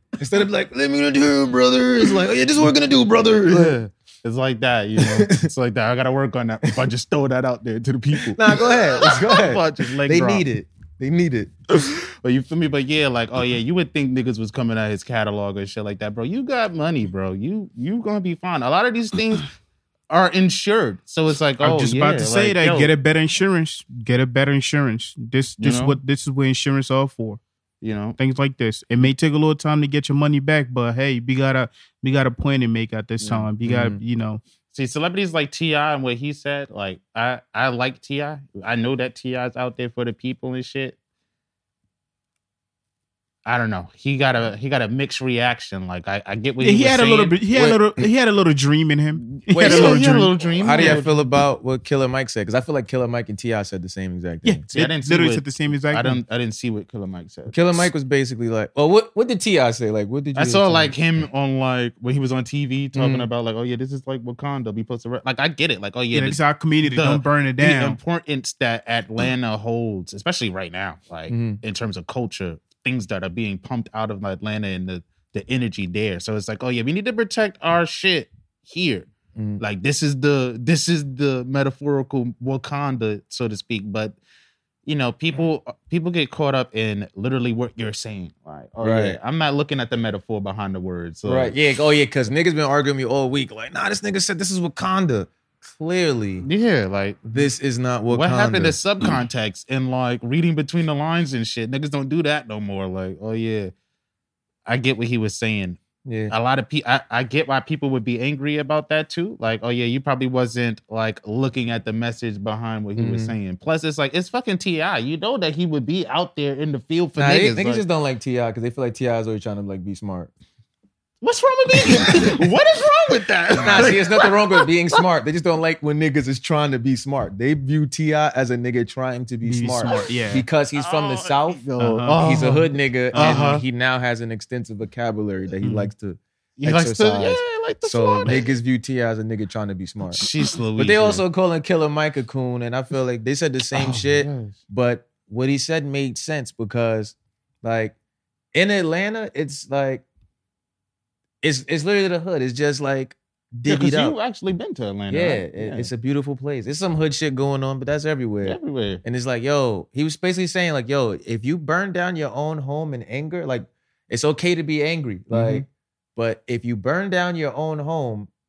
Instead of like, let me gonna do, brother. It's like, oh yeah, this is what we're gonna do, brother. Yeah. It's like that, you know. it's like that. I gotta work on that. If I just throw that out there to the people, nah, go ahead. Let's go If I ahead. just leg They drop. need it. They need it. But you feel me? But yeah, like oh yeah, you would think niggas was coming out his catalog or shit like that, bro. You got money, bro. You you gonna be fine. A lot of these things. are insured. So it's like, oh, I'm just about yeah, to say like, that. yo, Get a better insurance. Get a better insurance. This You this know? what this is what insurance are for. You know, Things like this. It may take a little time to get your money back, but hey, we got a we got a plan to make at this Yeah. time. We got Mhm. you know see celebrities like Ti and what he said. Like, I I like Ti. I know that Ti's out there for the people and shit. I don't know. He got a he got a mixed reaction. Like I, I get what Yeah, he, he was had a saying. little bit. He had a Wait. little. He had a little dream in him. He Wait, had a so little he had a dream. little dream. How do Yeah. y'all feel about what Killer Mike said? Because I feel like Killer Mike and Ti said the same exact yeah, thing. See, I they didn't see literally what- said the same exact. I thing. don't I didn't see what Killer Mike said. Killer Mike was basically like, "Well, what what did Ti say? Like, what did you?" I saw hear like T.I. say? him on like when he was on TV talking Mm. about like, oh yeah, this is like Wakanda. We supposed to re-. like I get it. Like oh Yeah, yeah, it's this, our community. the- don't burn it the down. importance that Atlanta holds, especially right now, like Mhm. in terms of culture, things that are being pumped out of Atlanta and the the energy there. So it's like oh yeah, we need to protect our shit here. Mm. Like this is the this is the metaphorical Wakanda, so to speak. But you know, people people get caught up in literally what you're saying. Like, oh Right. yeah, I'm not looking at the metaphor behind the words. So. right? Yeah. Oh yeah, because niggas been arguing with me all week. Like, nah, this nigga said this is Wakanda. Clearly, Yeah, like this is not Wakanda. what happened to subcontext and like reading between the lines and shit? Niggas don't do that no more. Like, oh yeah. I get what he was saying. yeah. A lot of people, I, I get why people would be angry about that too. Like, oh yeah, you probably wasn't like looking at the message behind what he was Mhm. saying. Plus, it's like it's fucking Ti. You know that he would be out there in the field for Nah, they- niggas. niggas like, just don't like Ti because they feel like Ti is always trying to like be smart. What's wrong with me? what is wrong with that? Nah, see, it's nothing wrong with being smart. They just don't like when niggas is trying to be smart. They view Ti as a nigga trying to be, Be smart, smart, yeah. because he's from the Oh, south. Uh-huh. He's a hood nigga, Uh-huh. and he now has an extensive vocabulary that he Mhm. likes to. He likes to, exercise. yeah, like the so smart nigga. niggas view Ti as a nigga trying to be smart. She's Louise. But they also calling Killer Mike a coon, and I feel like they said the Oh, same shit. But what he said made sense because, like, in Atlanta, it's like, it's it's literally the hood. It's just like Because divvied up. you actually been to Atlanta. Yeah, right? it- it's a beautiful place. There's some hood shit going on, but that's everywhere. everywhere. And it's like, yo, he was basically saying, like, yo, if you burn down your own home in anger, like, it's okay to be angry. Like, but if you burn down your own home,